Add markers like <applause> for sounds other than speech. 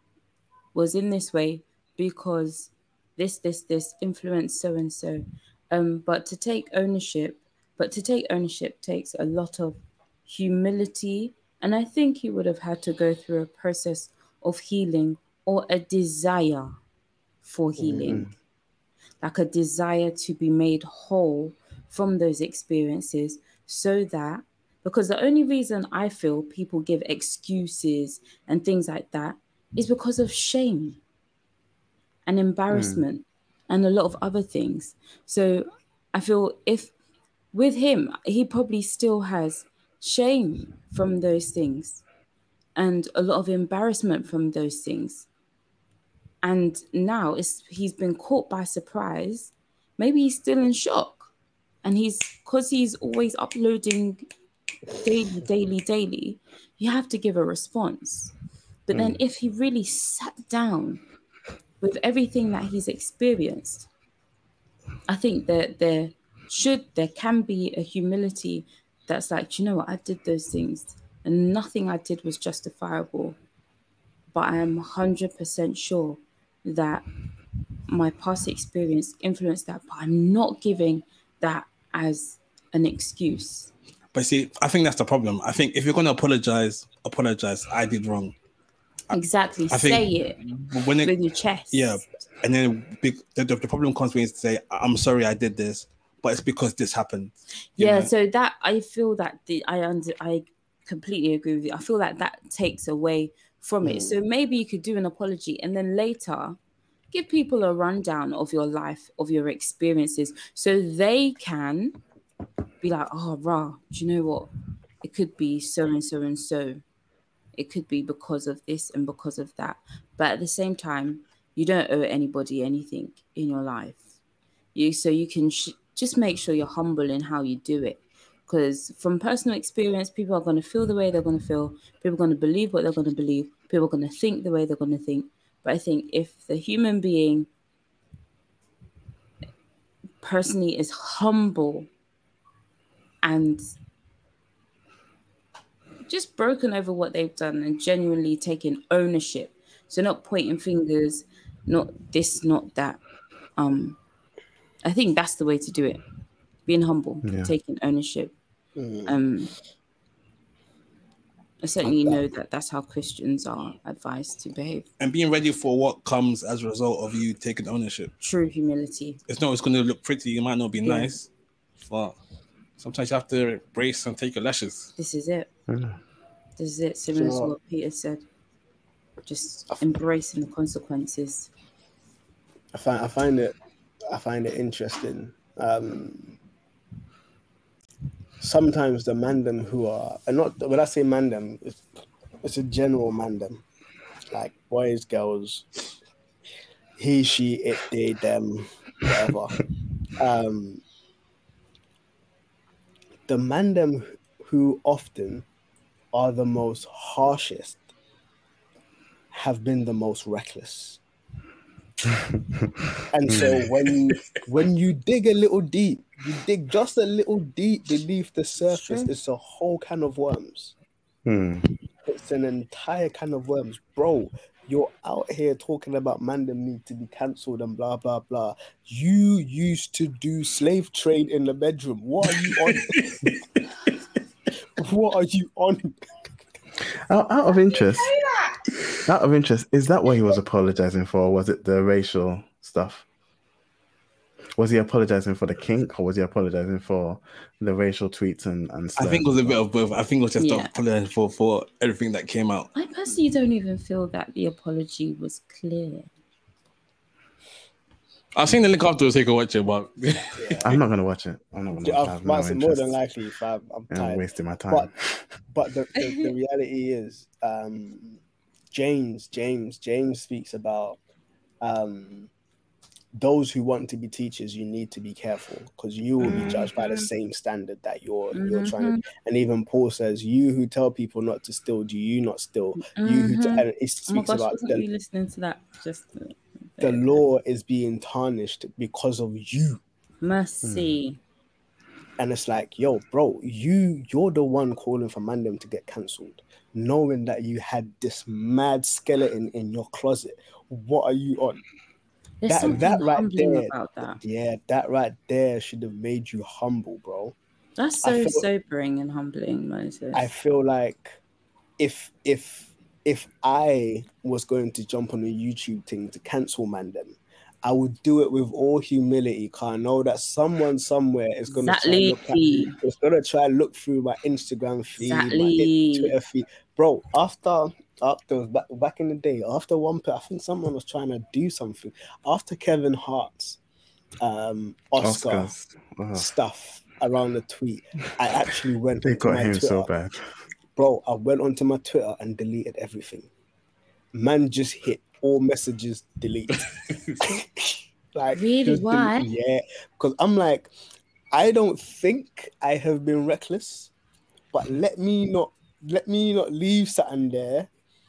was in this way because this, this, this influenced so and so. Um, but to take ownership, but to take ownership takes a lot of humility. And I think he would have had to go through a process of healing or a desire for mm-hmm. healing, like a desire to be made whole from those experiences so that because the only reason I feel people give excuses and things like that is because of shame and embarrassment mm. and a lot of other things. So I feel if with him, he probably still has shame from those things and a lot of embarrassment from those things. And now it's he's been caught by surprise. Maybe he's still in shock. And he's because he's always uploading daily, daily, daily, you have to give a response. But then hmm. if he really sat down with everything that he's experienced, I think that there should there can be a humility that's like, you know what, I did those things and nothing I did was justifiable. But I am hundred percent sure that my past experience influenced that, but I'm not giving that as an excuse. but see, I think that's the problem. I think if you're going to apologize, apologize. I did wrong. Exactly. I think Say it when it, with your chest. Yeah, and then big, the, the problem comes when you say, "I'm sorry, I did this," but it's because this happened. yeah know? so that i feel that the i under i completely agree with you. I feel like that takes away from it. Mm. So maybe you could do an apology and then later give people a rundown of your life of your experiences so they can be like oh rah do you know what? It could be so and so and so. It could be because of this and because of that. But at the same time you don't owe anybody anything in your life. You so you can sh- just make sure you're humble in how you do it because from personal experience, people are going to feel the way they're going to feel. People are going to believe what they're going to believe. People are going to think the way they're going to think. But I think if the human being personally is humble and just broken over what they've done and genuinely taking ownership. So not pointing fingers, not this, not that. Um, I think that's the way to do it. Being humble, Yeah. taking ownership. Mm. Um, I certainly know that that's how Christians are advised to behave. And being ready for what comes as a result of you taking ownership. True humility. It's not always going to look pretty. It might not be Yeah. nice, but sometimes you have to brace and take your lashes. This is it. Mm. This is it. Similar to what Peter said. Just embracing the consequences. I find I find it I find it interesting. Um, sometimes the mandem who are and not when I say mandem, it's, it's a general mandem, like boys, girls, he, she, it, they, them, whatever. um, the mandem who often are the most harshest have been the most reckless. And so when when you dig a little deep, you dig just a little deep beneath the surface, it's a whole can of worms. Hmm. It's an entire can of worms, bro. You're out here talking about mandem need to be cancelled and blah blah blah. You used to do slave trade in the bedroom. What are you on? <laughs> what are you on? Out, out of interest, out of interest, is that what he was apologizing for? Or was it the racial stuff? Was he apologizing for the kink, or was he apologizing for the racial tweets and and? stuff? I think it was a bit of both. I think it was just Yeah. apologizing for for everything that came out. I personally don't even feel that the apology was clear. I've seen the link afterwards. Take a watch it, but <laughs> I'm not gonna watch it. I'm not gonna. Watch it. I I've have no more interest. than likely, fam. I'm I'm tired. wasting my time. But <laughs> but the, the, the reality is, um, James, James, James speaks about um, those who want to be teachers. You need to be careful because you will be judged by the same standard that you're you're trying Mm-hmm. to. And even Paul says, "You who tell people not to steal, do you not steal? You who t- Mhm. and it Oh my speaks gosh, about wasn't the, you listening to that? Just the law is being tarnished because of you." mercy. Hmm. And it's like, yo, bro, you you're the one calling for Mandem to get cancelled, knowing that you had this mad skeleton in your closet. What are you on? There's that that right there- that. Yeah, that right there should have made you humble, bro. That's so feel- sobering and humbling, Moses. I feel like if if if I was going to jump on a YouTube thing to cancel Mandem, I would do it with all humility, cause I know that someone somewhere is gonna try and look at exactly. was gonna try and look through my Instagram feed, my Twitter feed, bro. After after back, back in the day, after one, I think someone was trying to do something after Kevin Hart's um Oscar Oscars. Ugh. stuff around the tweet. I actually went They got my him Twitter, so bad. Bro. I went onto my Twitter and deleted everything. Man just hit all messages delete. <laughs> <laughs> like Really? just delete- Why? yeah, because I'm like, I don't think I have been reckless, but let me not let me not leave something there